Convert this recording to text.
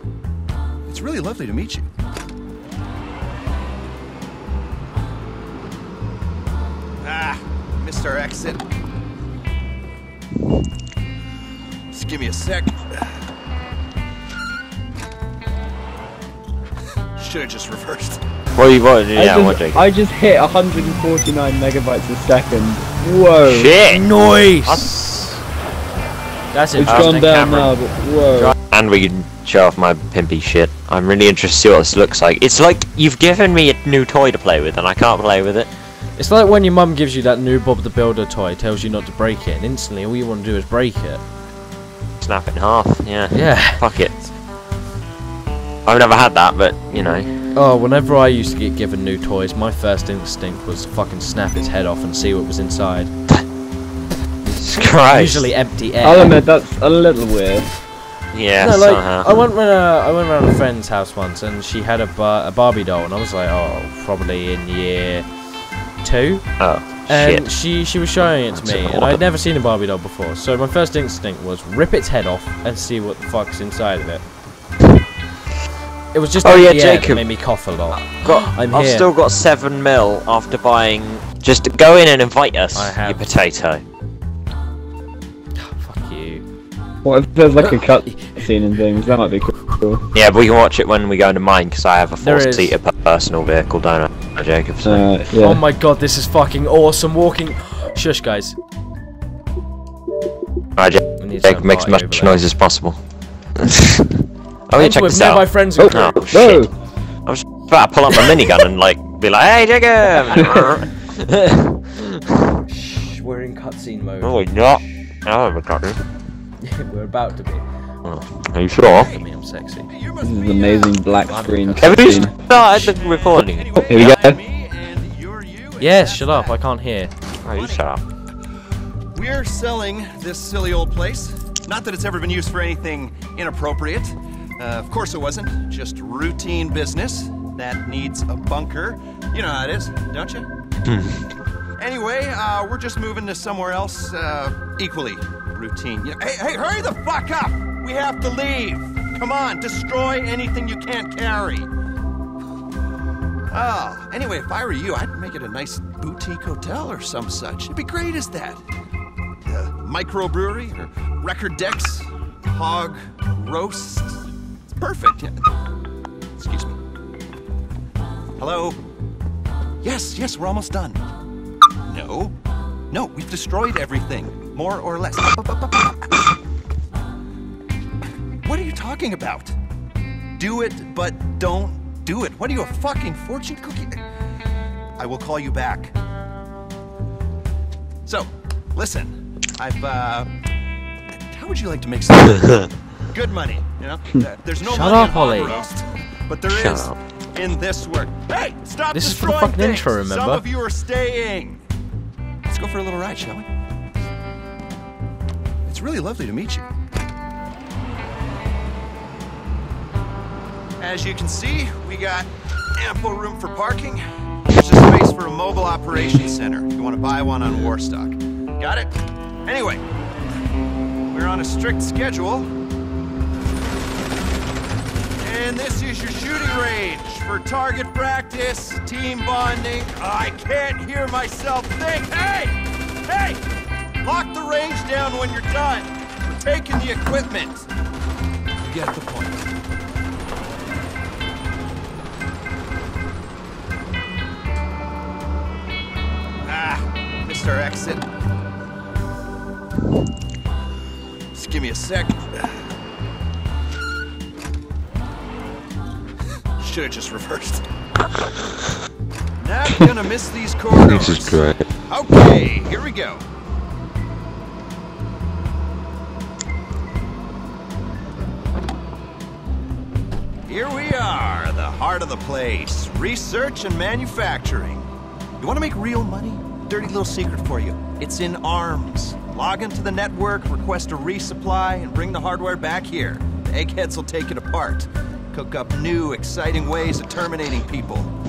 It's really lovely to meet you. Ah, missed our exit. Just give me a sec. Should have just reversed. What are you what? Yeah, I, what just, Jake? I just hit 149 megabytes a second. Whoa. Shit! Nice. That's It's interesting. gone down camera. now, but whoa. And we can show off my pimpy shit. I'm really interested to see what this looks like. It's like you've given me a new toy to play with, and I can't play with it. It's like when your mum gives you that new Bob the Builder toy, tells you not to break it, and instantly all you want to do is break it. Snap it in half. Yeah. Yeah. Fuck it. I've never had that, but you know. Oh, whenever I used to get given new toys, my first instinct was to fucking snap its head off and see what was inside. Jesus Christ. Usually empty air. I'll admit, that's a little weird. Yeah. no, like somehow. I went when uh, I went around a friend's house once, and she had a, bar- a Barbie doll, and I was like, oh, probably in year two. Oh And shit. she she was showing it to That's me, an and I'd never seen a Barbie doll before. So my first instinct was rip its head off and see what the fuck's inside of it. It was just Oh, yeah, empty Jacob. made me cough a lot. Got, I'm I've here. still got seven mil after buying. Just go in and invite us. I have. You potato. What if there's like a cut scene and things? That might be cool. Yeah, but we can watch it when we go into mine because I have a There is. four-seater personal vehicle, don't I, Jacob? So. Uh, yeah. Oh my god, this is fucking awesome. Walking. Shush, guys. Alright, We need Jake, some make as party much over noise as possible. oh, yeah, Friends check with this nearby out. friends oh, with Oh, whoa! shit. I was about to pull up my minigun and like be like, "Hey, Jacob!" Shh, we're in cutscene mode. no, we're not. Oh, we're not. we're about to be. Oh, Are you sure? Look at me, I'm sexy. This is an amazing black screen Have you started the recording? Here we go. Me and you're you. Yes, shut up, I can't hear. Oh, you shut up. We're selling this silly old place. Not that it's ever been used for anything inappropriate. Uh, of course it wasn't. Just routine business that needs a bunker. You know how it is, don't you? anyway, uh, we're just moving to somewhere else uh, equally routine. You know, hey, hey, hurry the fuck up! We have to leave. Come on, destroy anything you can't carry. Oh, anyway, if I were you, I'd make it a nice boutique hotel or some such. It'd be great as that microbrewery or record decks, hog roasts. It's perfect. Excuse me. Hello? Yes, yes, we're almost done. No. No, we've destroyed everything, more or less. What are you talking about? Do it, but don't do it. What are you, a fucking fortune cookie? I will call you back. So, listen, I've, uh. How would you like to make some good money? You know? There's no Shut money up, Oli. roast, but there is Shut up. in this work. Hey, stop This is for the destroying fucking things. intro, remember? Some of you are staying. Let's go for a little ride, shall we? It's really lovely to meet you. As you can see, we got ample room for parking. There's a space for a mobile operations center if you want to buy one on Warstock. Got it? Anyway, we're on a strict schedule. And this is your shooting range for target practice, team bonding. I can't hear myself think. Hey! Hey! Lock the range down when you're done. We're taking the equipment. You get the point. Ah, missed our exit. Just give me a sec. Should have just reversed. Not gonna miss these corridors. This is great. Okay, here we go. Here we are, the heart of the place. Research and manufacturing. You want to make real money? Dirty little secret for you. It's in ARMS. Log into the network, request a resupply, and bring the hardware back here. The eggheads will take it apart. Cook up new, exciting ways of terminating people.